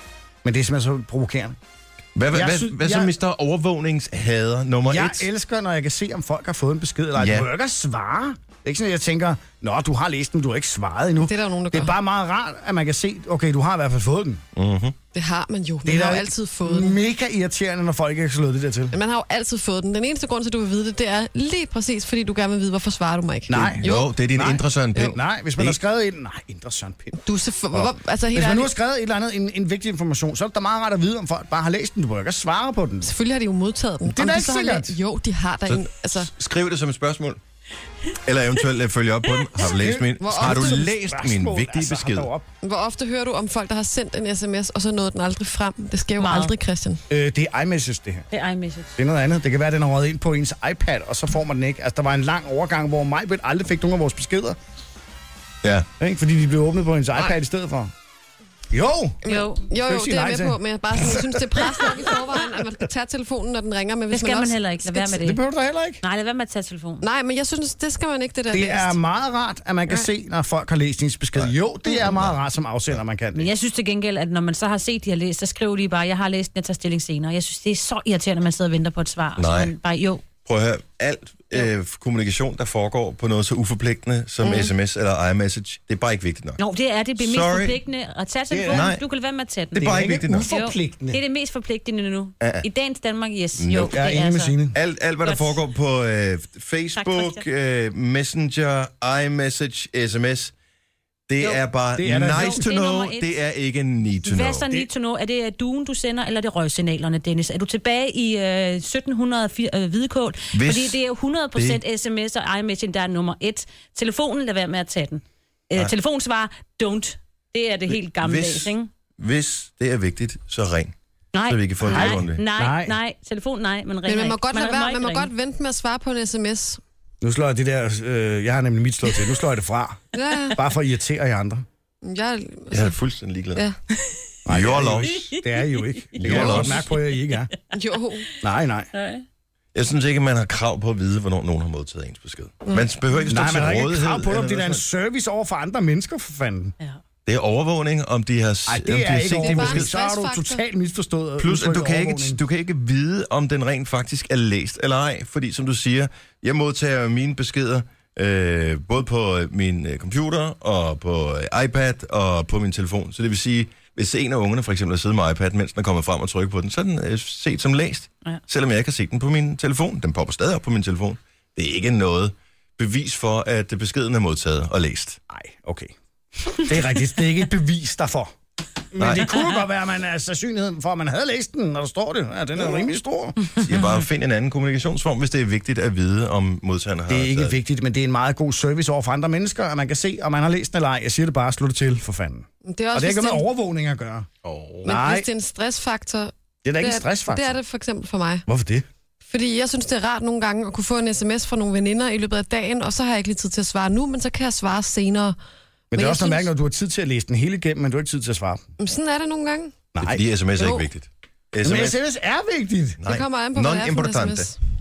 Men det er simpelthen så provokerende. Hvad, hvad, Jeg hvad, synes- hvad så jeg- mister overvågningshader nummer Jeg 1? elsker, når jeg kan se, om folk har fået en besked eller ej. Ja. Ja. Du ikke at svare. Det er ikke sådan, at jeg tænker, nå, du har læst den, du har ikke svaret endnu. Det er der jo nogen, der Det er gør. bare meget rart, at man kan se, okay, du har i hvert fald fået den. Det har man jo. Man Det er har da jo altid fået den. mega irriterende, når folk ikke har slået det der til. Men Man har jo altid fået den. Den eneste grund til, at du vil vide det, det er lige præcis, fordi du gerne vil vide, hvorfor svarer du mig ikke. Nej. Jo, Jo, det er din Nej. indre Søren Pind. Nej, hvis man har skrevet ind... Nej, indre Søren Pind. du er selvfø- hvor, altså helt Hvis man nu har ærligt, skrevet et eller andet, en, en vigtig information, så er det da meget rart at vide, om folk bare har læst den. Du behøver ikke at svare på den. selvfølgelig har de jo modtaget den. Det er Om da de ikke så har sikkert. læst- Jo, de har der en... Altså, Skriv det som et spørgsmål. Eller eventuelt øh, følge op på den. Har du læst min, Hvor har du ofte- læst min Spørgsmål, vigtige altså, besked? Hvor ofte hører du om folk, der har sendt en sms, og så nåede den aldrig frem? Det sker jo Meget. aldrig, Christian. Øh, det er iMessage, det her. Det er iMessage. Det er noget andet. Det kan være, at den har røget ind på ens iPad, og så får man den ikke. Altså, der var en lang overgang, hvor Majbet aldrig fik nogen af vores beskeder. Ja. Ikke? Fordi de blev åbnet på ens iPad i stedet for. Jo! Jo, jo, ikke jo sige det er nej jeg til. med på, men jeg, bare sådan, jeg synes, det er pres nok i forvejen, at man skal tage telefonen, når den ringer. Men hvis Det skal man, også heller ikke. Lad skal være med t- det. behøver du da heller ikke. Nej, lad være med at tage telefonen. Nej, men jeg synes, det skal man ikke, det der Det læst. er meget rart, at man kan se, når folk har læst ens besked. Jo, det er meget rart som afsender, man kan Men det. jeg synes til gengæld, at når man så har set, de har læst, så skriver de bare, jeg har læst den, jeg tager stilling senere. Jeg synes, det er så irriterende, at man sidder og venter på et svar. Og så Nej. man bare, jo, Prøv at høre, alt øh, kommunikation, der foregår på noget så uforpligtende som mm. sms eller iMessage, det er bare ikke vigtigt nok. Nå, det er det, det mest Sorry. forpligtende at tage telefonen. Det er- nej. Du kan lade være med at tage den. Det er bare ikke vigtigt nok. Jo, Det er det mest forpligtende nu. Ja, ja. I dagens Danmark, yes. Nope. Jo, Jeg det Jeg er enig med så- Signe. Alt, alt hvad der Godt. foregår på øh, Facebook, Tak, øh, Messenger, iMessage, sms, det Jo. er bare Det er der. nice Jo, to det er know, nummer et. det er ikke need to Hvad know. er så need to know? Er det øh, duen, du sender, eller er det røgsignalerne, Dennis? Er du tilbage i øh, 1700 øh, hvidkål? Hvis Fordi det er 100% sms og iMessage, der er nummer et. Telefonen, lad være med at tage den. Øh, telefonsvar, don't. Det er det helt gamle hvis- dags, ikke? Hvis det er vigtigt, så ring. Nej, Så vi kan få en nej, lille runde. nej, Nej. nej, nej. Telefon, nej, man ringer Men man må ikke. godt lade være, man må ikke godt vente med at svare på en sms. Nu slår jeg det der... Øh, jeg har nemlig mit slået til. Nu slår jeg det fra. Ja, ja. Bare for at irritere jer andre. jeg, Jeg er fuldstændig ligeglad. Ja. Nej, Your det er I jo loss. ikke. Det er I jo ikke. Det kan Your jeg godt loss. mærke på, at I ikke er. jo, Nej, nej. Jeg synes ikke, man har krav på at vide, hvornår nogen har modtaget ens besked. Man behøver ikke stå Nej, til man har rådighed. ikke krav på eller det, om det er noget en sådan service over for andre mennesker, for fanden. ringe. Ja. noget. det er overvågning, om de har, Nej, om de det er har ikke set Det din er bare besked. en overvågning. Så har du stressfaktor. totalt misforstået Plus, at udtrykket du kan, ikke, overvågning. du kan ikke vide, om den rent faktisk er læst eller ej. Fordi som du siger, jeg modtager mine beskeder øh, både på øh, min øh, computer og på øh, iPad og på min telefon. Så det vil sige, hvis en af ungerne for eksempel har siddet med iPad, mens den er kommet frem og trykket på den, så er den øh, set som læst. Ja. Ja. Selvom jeg ikke har set den på min telefon. Den popper stadig op på min telefon. Det er ikke noget bevis for, at øh, beskeden er modtaget og læst. Nej, okay. Det er rigtigt. Det er ikke et bevis derfor. Men Nej. Nej. det kunne godt være, at man er sandsynligheden for, at man havde læst den, når der står det. Ja, den er rimelig stor. Jeg bare find en anden kommunikationsform, hvis det er vigtigt at vide, om modtageren har Det er ikke taget- vigtigt, men det er en meget god service over for andre mennesker, at man kan se, om man har læst den eller ej. Jeg siger det bare, slå det til, for fanden. det er Og også, det har ikke hvis, det noget er, med overvågning at gøre. Åh, en- men Nej, hvis det er en stressfaktor, det er da ikke en det er, stressfaktor. det er det for eksempel for mig. Hvorfor det? Fordi jeg synes, det er rart nogle gange at kunne få en sms fra nogle veninder i løbet af dagen, og så har jeg ikke lige tid til at svare nu, men så kan jeg svare senere. Men, det jeg er også noget mærkeligt, synes- når du har tid til at læse den hele igennem, men du har ikke tid til at svare. Men sådan er det nogle gange. Det er Nej. fordi sms er Jo. ikke vigtigt. SMS, Men SMS er vigtigt. nej. Det kommer an på, hvad det er for en sms.